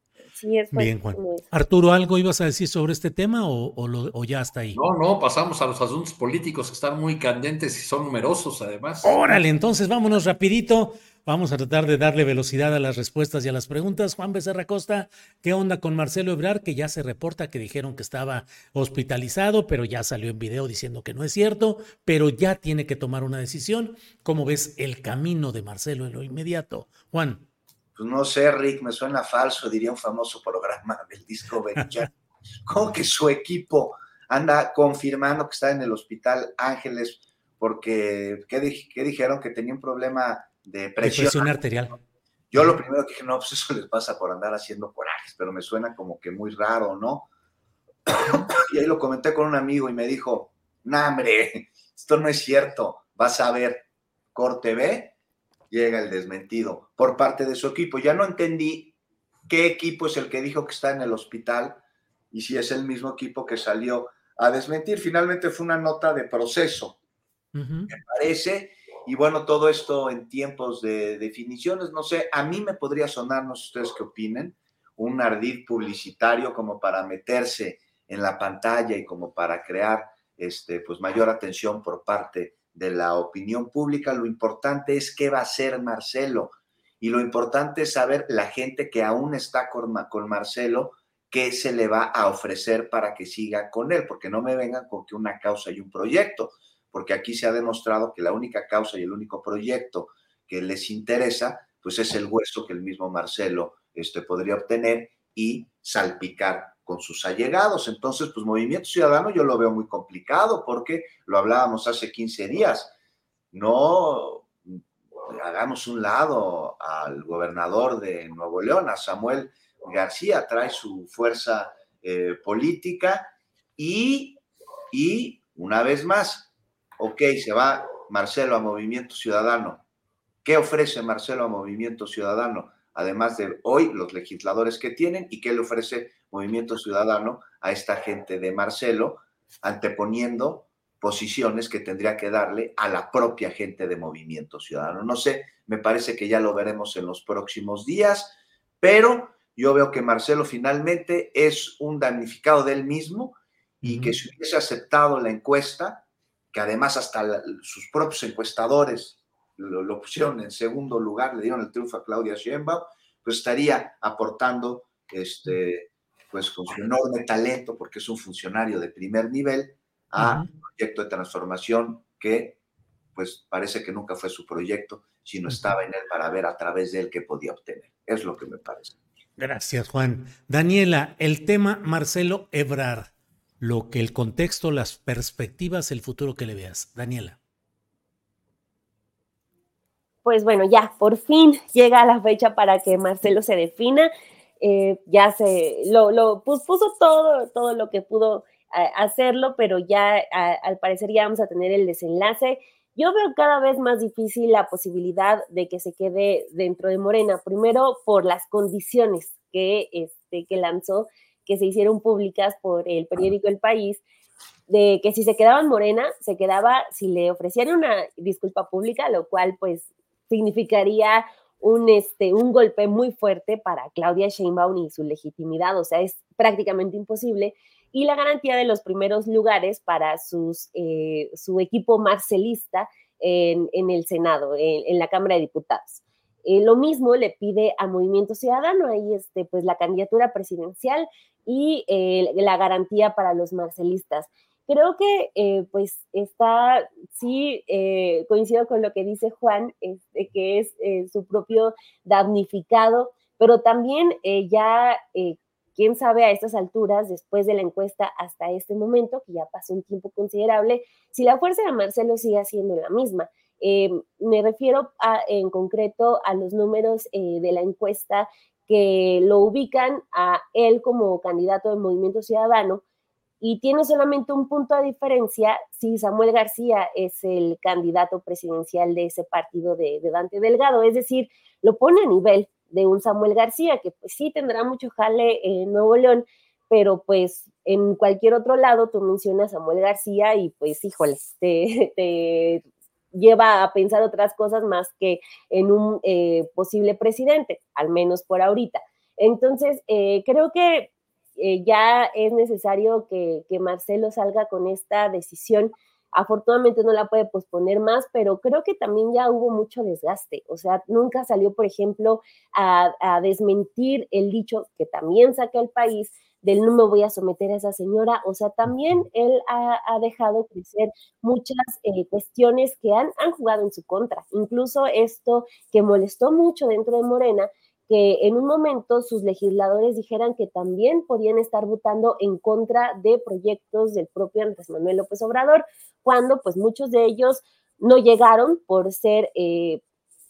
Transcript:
Bien, Juan. Arturo, ¿algo ibas a decir sobre este tema o, ya está ahí? No, no, pasamos a los asuntos políticos que están muy candentes y son numerosos además. Órale, entonces vámonos rapidito. Vamos a tratar de darle velocidad a las respuestas y a las preguntas. Juan Becerra Costa, ¿qué onda con Marcelo Ebrar? Que ya se reporta que dijeron que estaba hospitalizado, pero ya salió en video diciendo que no es cierto, pero ya tiene que tomar una decisión. ¿Cómo ves el camino de Marcelo en lo inmediato? Juan. Pues no sé, Rick, me suena falso, diría un famoso programa del disco ¿Cómo que su equipo anda confirmando que está en el hospital Ángeles porque, ¿qué, dijeron? Que tenía un problema de presión. presión arterial. Yo lo primero que dije, no, pues eso les pasa por andar haciendo corajes, pero me suena como que muy raro, ¿no? y ahí lo comenté con un amigo y me dijo, no, hombre, esto no es cierto, vas a ver, corte B, llega el desmentido por parte de su equipo. Ya no entendí qué equipo es el que dijo que está en el hospital y si es el mismo equipo que salió a desmentir. Finalmente fue una nota de proceso, me parece. Y bueno, todo esto en tiempos de definiciones, no sé, a mí me podría sonar, no sé ustedes qué opinen, un ardid publicitario como para meterse en la pantalla y como para crear este, pues mayor atención por parte de la opinión pública, lo importante es qué va a hacer Marcelo. Y lo importante es saber la gente que aún está con, con Marcelo, qué se le va a ofrecer para que siga con él, porque no me vengan con que una causa y un proyecto, porque aquí se ha demostrado que la única causa y el único proyecto que les interesa, pues es el hueso que el mismo Marcelo este, podría obtener y salpicar con sus allegados. Entonces, pues Movimiento Ciudadano yo lo veo muy complicado porque lo hablábamos hace 15 días. No hagamos un lado al gobernador de Nuevo León, a Samuel García, trae su fuerza eh, política y, y una vez más, ok, se va Marcelo a Movimiento Ciudadano. ¿Qué ofrece Marcelo a Movimiento Ciudadano? Además de hoy los legisladores que tienen y qué le ofrece Movimiento Ciudadano a esta gente de Marcelo, anteponiendo posiciones que tendría que darle a la propia gente de Movimiento Ciudadano. No sé, me parece que ya lo veremos en los próximos días, pero yo veo que Marcelo finalmente es un damnificado de él mismo y que si hubiese aceptado la encuesta, que además hasta sus propios encuestadores lo, pusieron en segundo lugar, le dieron el triunfo a Claudia Sheinbaum, pues estaría aportando este, pues con su enorme talento, porque es un funcionario de primer nivel, a un proyecto de transformación que pues parece que nunca fue su proyecto, sino estaba en él para ver a través de él qué podía obtener. Es lo que me parece. Gracias, Juan. Daniela, el tema Marcelo Ebrard, lo que el contexto, las perspectivas, el futuro que le veas. Daniela. Pues bueno, ya, por fin llega la fecha para que Marcelo se defina. Eh, ya se lo, lo puso todo, todo lo que pudo hacerlo, pero ya al parecer ya vamos a tener el desenlace. Yo veo cada vez más difícil la posibilidad de que se quede dentro de Morena, primero por las condiciones que, este, que lanzó, que se hicieron públicas por el periódico El País, de que si se quedaba en Morena, se quedaba, si le ofrecieran una disculpa pública, lo cual pues significaría un, este, un golpe muy fuerte para Claudia Sheinbaum y su legitimidad, o sea, es prácticamente imposible. Y la garantía de los primeros lugares para sus, eh, su equipo marcelista en, el Senado, en, la Cámara de Diputados. Eh, lo mismo le pide a Movimiento Ciudadano, ahí este, pues la candidatura presidencial y eh, la garantía para los marcelistas. Creo que pues está, sí, coincido con lo que dice Juan, este, que es su propio damnificado, pero también ya quién sabe a estas alturas, después de la encuesta hasta este momento, que ya pasó un tiempo considerable, si la fuerza de Marcelo sigue siendo la misma. Eh, me refiero en concreto a los números eh, de la encuesta que lo ubican a él como candidato del Movimiento Ciudadano y tiene solamente un punto de diferencia si Samuel García es el candidato presidencial de ese partido de, de Dante Delgado, es decir, lo pone a nivel de un Samuel García, que pues sí tendrá mucho jale en Nuevo León, pero pues en cualquier otro lado tú mencionas a Samuel García y pues híjole, te, lleva a pensar otras cosas más que en un eh, posible presidente, al menos por ahorita. Entonces, eh, creo que eh, ya es necesario que, que Marcelo salga con esta decisión Afortunadamente no la puede posponer más, pero creo que también ya hubo mucho desgaste. O sea, nunca salió, por ejemplo, a, desmentir el dicho que también saca el país del no me voy a someter a esa señora. O sea, también él ha, dejado crecer muchas eh, cuestiones que han, han jugado en su contra. Incluso esto que molestó mucho dentro de Morena, que en un momento sus legisladores dijeran que también podían estar votando en contra de proyectos del propio Andrés Manuel López Obrador, cuando pues muchos de ellos no llegaron por ser eh,